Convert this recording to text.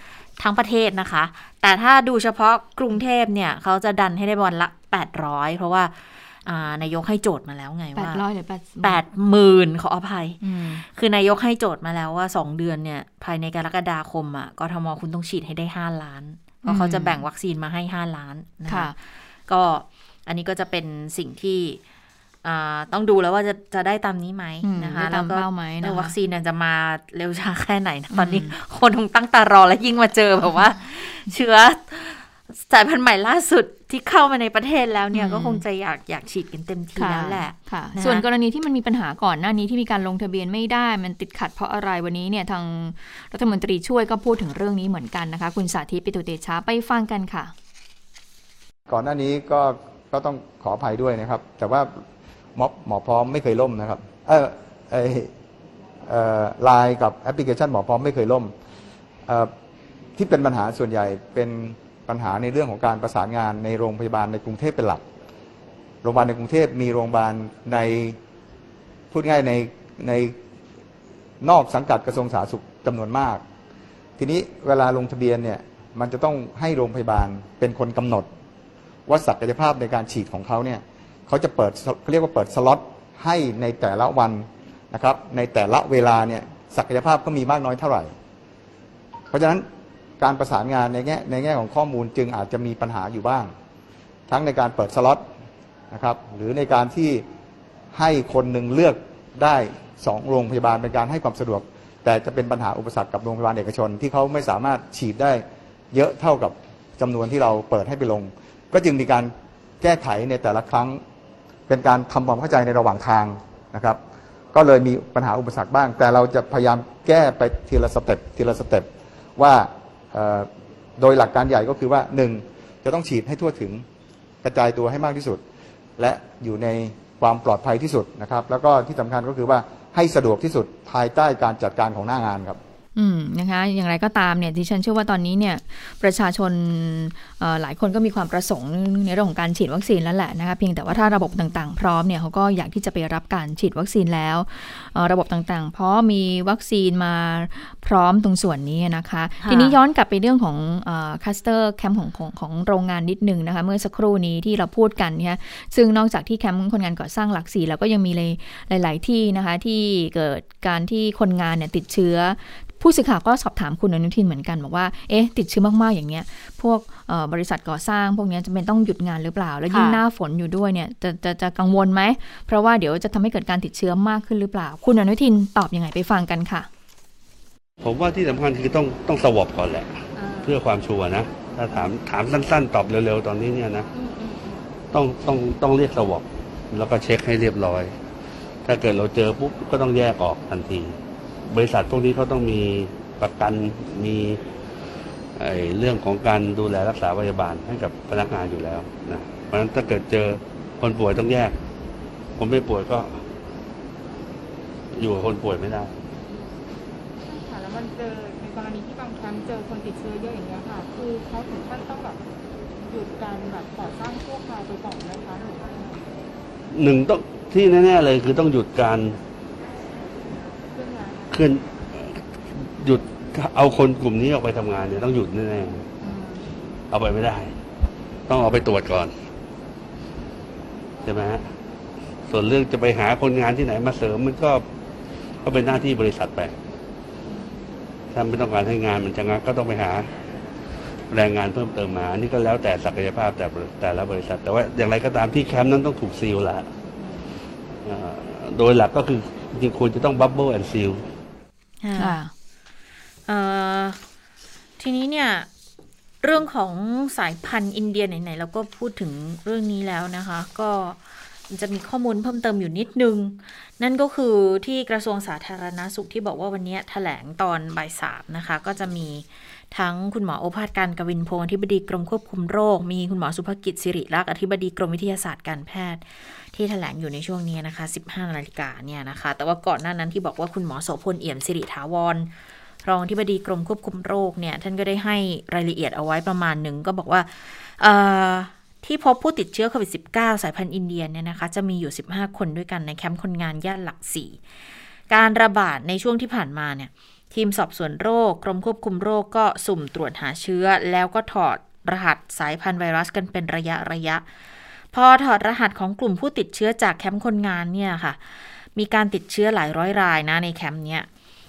ทั้งประเทศนะคะ แต่ถ้าดูเฉพาะกรุงเทพเนี่ยเขาจะดันให้ได้วันละแปดร้อยเพราะว่าอ่านายกให้โจทย์มาแล้วไงแปดว่าร้อยหรือแปดแปดหมื่นขออภัยอืมคือนายกให้โจทย์มาแล้วว่าสองเดือนเนี่ย ภายในกรกฎาคมอะกทมคุณต้องฉีดให้ได้ห้าล้าน เพราะเขาจะแบ่งวัคซีนมาให้ห้าล้านนะค่ะคะก็อันนี้ก็จะเป็นสิ่งที่อ่า ต้องดูแล้วว่าจะจะได้ตามนี้ไหมอืมนะคะได้ตามก็เป้าไหมนะคะเออวัคซีนเนี่ยจะมาเร็วช้าแค่ไหนนะตอนนี้คนคงตั้งตารอและยิ่งมาเจอแบบว่า เชื้อสายพันธุ์ใหม่ล่าสุดที่เข้ามาในประเทศแล้วเนี่ยอืมก็คงจะอยากอยากฉีดกันเต็มที่แล้วแหละค่ะนะคะส่วนกรณีที่มันมีปัญหาก่อนหน้านี้ที่มีการลงทะเบียนไม่ได้ มันติดขัดเพราะอะไรวันนี้เนี่ยทางรัฐมนตรีช่วยก็พูดถึงเรื่องนี้เหมือนกันนะคะ คุณสาธิตปิตุเตชะไปฟังกันค่ะ ก่อนหน้านี้ก็ก็ต้องขออภัยด้วยนะครับ แต่ว่า หมอหมอพร้อมไม่เคยล่มนะครับ เออไอไลน์กับแอปพลิเคชันหมอพร้อมไม่เคยล่มเอ่อที่เป็นปัญหาส่วนใหญ่เป็นปัญหาในเรื่องของการประสานงานในโรงพยาบาลในกรุงเทพเป็นหลัก โรงพยาบาลในกรุงเทพมีโรงพยาบาลในพูดง่ายในในนอกสังกัดกระทรวงสาธารณสุขจำนวนมาก ทีนี้เวลาลงทะเบียนเนี่ยมันจะต้องให้โรงพยาบาลเป็นคนกำหนดว่าศักยภาพในการฉีดของเขาเนี่ย เขาจะเปิดเขาเรียกว่าเปิดสล็อตให้ในแต่ละวันนะครับ ในแต่ละเวลาเนี่ยศักยภาพก็มีมากน้อยเท่าไหร่ เพราะฉะนั้นการประสานงานในแง่ในแง่ของข้อมูลจึงอาจจะมีปัญหาอยู่บ้าง ทั้งในการเปิดสล็อตนะครับหรือในการที่ให้คนหนึ่งเลือกได้สองโรงพยาบาลเป็นการให้ความสะดวก แต่จะเป็นปัญหาอุปสรรคกับโรงพยาบาลเอกชน ที่เขาไม่สามารถฉีดได้เยอะเท่ากับจำนวนที่เราเปิดให้ไปลง ก็จึงมีการแก้ไขในแต่ละครั้ง เป็นการทำความเข้าใจในระหว่างทางนะครับ ก็เลยมีปัญหาอุปสรรคบ้าง แต่เราจะพยายามแก้ไปทีละสเต็ปทีละสเต็ปว่าโดยหลักการใหญ่ก็คือว่าหนึ่งจะต้องฉีดให้ทั่วถึงกระจายตัวให้มากที่สุด และอยู่ในความปลอดภัยที่สุดนะครับ แล้วก็ที่สำคัญก็คือว่าให้สะดวกที่สุดภายใต้การจัดการของหน้างานครับ อืมนะคะอย่างไรก็ตามเนี่ยดิฉันเชื่อว่าตอนนี้เนี่ยประชาชนเอ่อหลายคนก็มีความประสงค์ในเรื่องของการฉีดวัคซีนแล้วแหละนะคะเพียงแต่ว่าถ้าระบบต่างๆ พร้อมเนี่ยเขาก็อยากที่จะไปรับการฉีดวัคซีนแล้วเอ่อระบบต่างๆ เพราะมีวัคซีนมาพร้อมตรงส่วนนี้นะคะค่ะทีนี้ย้อนกลับไปเรื่องของคัสเตอร์แคมป์ของของของโรงงานนิดนึงนะคะเมื่อสักครู่นี้ที่เราพูดกันเนี่ยซึ่งนอกจากที่แคมป์คนงานก่อสร้างหลักสี่แล้วก็ยังมีหลาย ๆ ที่นะคะที่เกิดการที่คนงานเนี่ยติดเชื้อ ผู้สื่อข่าวก็สอบถามคุณอนุทินเหมือนกันบอกว่า เอ๊ะ ติดเชื้อมากๆอย่างเนี้ย พวกบริษัทก่อสร้าง พวกนี้จะเป็นต้องหยุดงานหรือเปล่า แล้วยิ่งหน้าฝนอยู่ด้วยเนี่ย จะจะจะกังวลไหม เพราะว่าเดี๋ยวจะทำให้เกิดการติดเชื้อมากขึ้นหรือเปล่า คุณอนุทินตอบยังไงไปฟังกันค่ะ ผมว่าที่สำคัญคือต้องต้องสวอปก่อนแหละ เพื่อความชัวร์นะ ถ้าถามถามสั้น ๆ ตอบเร็วๆตอนนี้เนี่ยนะ ต้องต้องต้องเรียกสวอปแล้วก็เช็คให้เรียบร้อย ถ้าเกิดเราเจอปุ๊บก็ต้องแยกออกทันที บริษัทพวกนี้เขาต้องมีประกันมีไอ้เรื่องของการดูแลรักษาพยาบาลให้กับพนักงานอยู่แล้วนะเพราะฉะนั้นถ้าเกิดเจอคนป่วยต้องแยก คนไม่ป่วยก็ อยู่กับคนป่วยไม่ได้ค่ะแล้วมันเจอในกรณีที่บางครั้งเจอคนติดเชื้อเยอะอย่างเงี้ยค่ะ คือเขาถึงขั้นต้องแบบหยุดการแบบก่อสร้างชั่วคราวไปก่อนนะคะหรือว่าหนึ่งต้องที่แน่ๆเลยคือต้องหยุดการเครื่องงาน เคลื่อนหยุดเอาคนกลุ่มนี้ออกไปทำงานเนี่ยต้องหยุดแน่อืมๆเอาไปไม่ได้ ต้องเอาไปตรวจก่อนใช่ไหมฮะส่วนเรื่องจะไปหาคนงานที่ไหนมาเสริมมันก็ก็เป็นหน้าที่บริษัทไปถ้าไม่ต้องการให้งานมันจะงักก็ต้องไปหาแรงงานเพิ่มเติมมาอันนี้ก็แล้วแต่ศักยภาพแต่แต่ละบริษัท แต่ว่าอย่างไรก็ตามที่แคมป์นั้นต้องถูกซีลละเอ่อโดยหลักก็คือจริงๆควรจะต้องบับเบิลแอนด์ซีลค่ะเอ่อ ทีนี้เนี่ย เรื่องของสายพันธุ์อินเดียไหนๆเราก็พูดถึงเรื่องนี้แล้วนะคะ ก็จะมีข้อมูลเพิ่มเติมอยู่นิดนึง นั่นก็คือที่กระทรวงสาธารณาสุขที่บอกว่าวันนี้แถลงตอนบ่ายสามนะคะ ก็จะมีทั้งคุณหมอโอภาสการกวินพงศ์อธิบดีกรมควบคุมโรค มีคุณหมอสุภกิจสิริรักษ์อธิบดีกรมวิทยาศาสตร์การแพทย์ ที่แถลงอยู่ในช่วงนี้นะคะ 15นาฬิกาเนี่ยนะคะ แต่ว่าก่อนหน้านั้นที่บอกว่าคุณหมอโสพลเอี่ยมสิริถาวรรองที่บดีกรมควบคุมโรคเนี่ยท่านก็ได้ให้รายละเอียดเอาไว้ประมาณหนึ่งก็บอกว่าที่พบผู้ติดเชื้อโควิด -19 สายพันธุ์อินเดียเนี่ยนะคะ จะมีอยู่ 15 คนด้วยกันในแคมป์คนงานย่านหลักสี่การระบาดในช่วงที่ผ่านมาเนี่ยทีมสอบสวนโรค กรมควบคุมโรคก็สุ่มตรวจหาเชื้อ แล้วก็ถอดรหัสสายพันธุ์ไวรัสกันเป็นระยะระยะ พอถอดรหัสของกลุ่มผู้ติดเชื้อจากแคมป์คนงานเนี่ยค่ะ มีการติดเชื้อหลายร้อยรายนะในแคมป์เนี้ย